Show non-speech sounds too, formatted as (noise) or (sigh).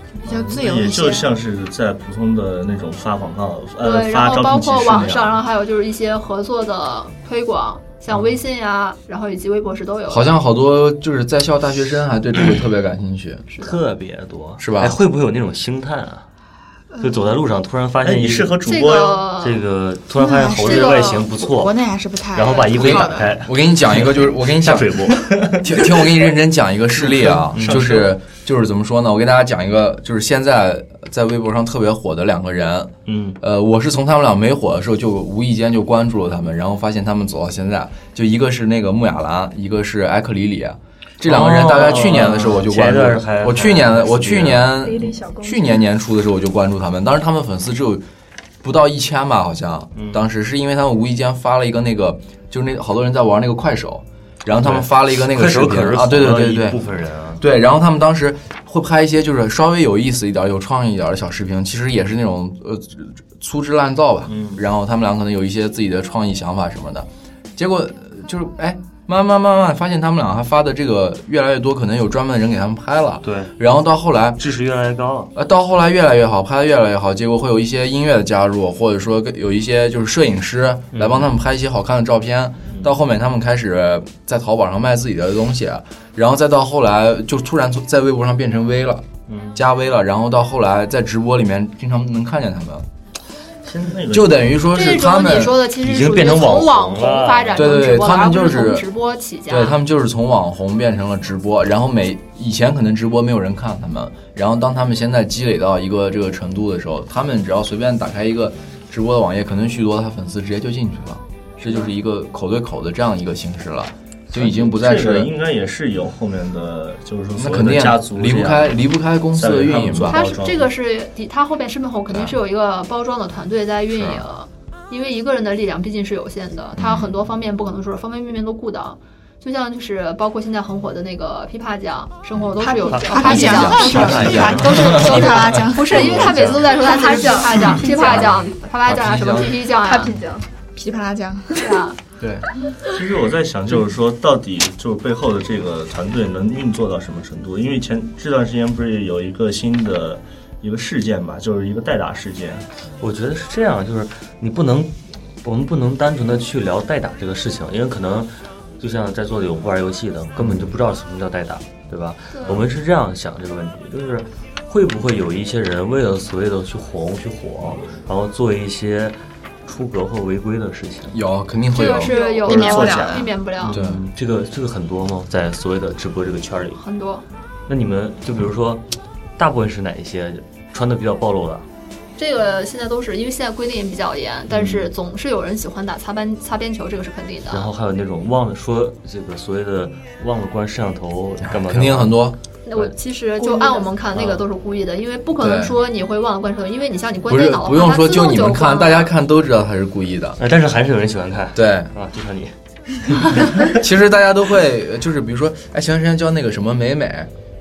比较自由也一就些。像是在普通的那种发广告，呃，对，然发后招包聘启括事那网上，然样。后还有就是一些合作的推广，嗯像微信呀、然后以及微博是都有。好像好多就是在校大学生还对这个特别感兴趣，特别多，是吧哎，会不会有那种星探啊？就走在路上突然发哎，现一你适合主这播哟。个这个，突然发现猴这子个外形不国错，内还是不太，然后把衣服一打不好的开，我给你讲一个，就是我给你下讲，水波。 (laughs) 听听我给你认真讲一个事例 (laughs) 啊，就是就是怎么说呢？我给大家讲一个，就是现在在微博上特别火的两个人，嗯，呃，我是从他们俩没火的时候就无意间就关注了他们，然后发现他们走到现在，就一个是那个穆雅兰，一个是埃克里里。这两个人大概去年的时候我就关注前一段还，我去年的还我去年李李小公主去年年初的时候我就关注他们，当时他们粉丝只有不到一千吧，好像嗯当时是因为他们无意间发了一个那个，就是那好多人在玩那个快手，然后他们发了一个那个快视手频可是啊，对对对一对部分人啊，对，然后他们当时会拍一些就是稍微有意思一点、有创意一点的小视频，其实也是那种呃粗制滥造吧。嗯然后他们俩可能有一些自己的创意想法什么的，结果呃就是哎，慢慢慢慢发现他们俩还发的这个越来越多，可能有专门的人给他们拍了。对，然后到后来，知识越来越高了。呃，到后来越来越好，拍的越来越好，结果会有一些音乐的加入，或者说跟有一些就是摄影师来帮他们拍一些好看的照片。到后面他们开始在淘宝上卖自己的东西，然后再到后来就突然从在微博上变成 V 了，加 V 了，然后到后来在直播里面经常能看见他们，现在那个就等于说这是他种们你说的其实已是经属于变成网从网红红了发展对成对直对播，他而们不就是从直播起家。对他们就是从网红变成了直播，然后每以前可能直播没有人看他们，然后当他们现在积累到一个这个程度的时候，他们只要随便打开一个直播的网页，可能许多他粉丝直接就进去了，这就是一个口对口的这样一个形式了，就已经不再这个是应该也是有后面的，就是说那所谓肯的啊定家族离不这样开离不开公司的运营吧。它是包装这个是底，它后面身背后肯定是有一个包装的团队在运营，啊因为一个人的力量毕竟是有限的，嗯他很多方面不可能说是方方面面都顾到。就像就是包括现在很火的那个琵琶奖，生活都是有啪啪奖奖，是啪啪奖都是噼都是啪讲，不是，因为他每次都在说他自己是啪啪奖、噼噼啪啪奖奖、啪啪奖啊，什么啪 PP 酱他呀，比较噼啪讲，对啊，对，其实我在想，就是说，到底就是背后的这个团队能运作到什么程度？因为前这段时间不是有一个新的一个事件嘛，就是一个代打事件，我觉得是这样，就是你不能，我们不能单纯的去聊代打这个事情，因为可能就像在座的有不玩游戏的，根本就不知道什么叫代打，对吧？我们是这样想这个问题，就是会不会有一些人为了所谓的去红去火，然后做一些出格或违规的事情？有肯定会这有个，是有避免不了的避免不了对嗯，这个这个很多吗？在所谓的直播这个圈儿里，很多。那你们就比如说，大部分是哪一些穿的比较暴露的？这个现在都是因为现在规定也比较严，但嗯是总是有人喜欢打擦边擦边球，这个是肯定的。然后还有那种忘了说这个所谓的忘了关摄像头干嘛？啊肯定很。多。那我对其实故就意的按我们看那个都是故意的，因为不可能哎嗯对说你会忘了关摄像头，因为你像你关不是电脑的话，不用它说，自就动你就们关看，了大家看都知道他是故意的。呃，但是还是有人喜欢看对，啊，就像你，其实大家都会，呃就是比如说，哎，前段时间叫那个什么美美，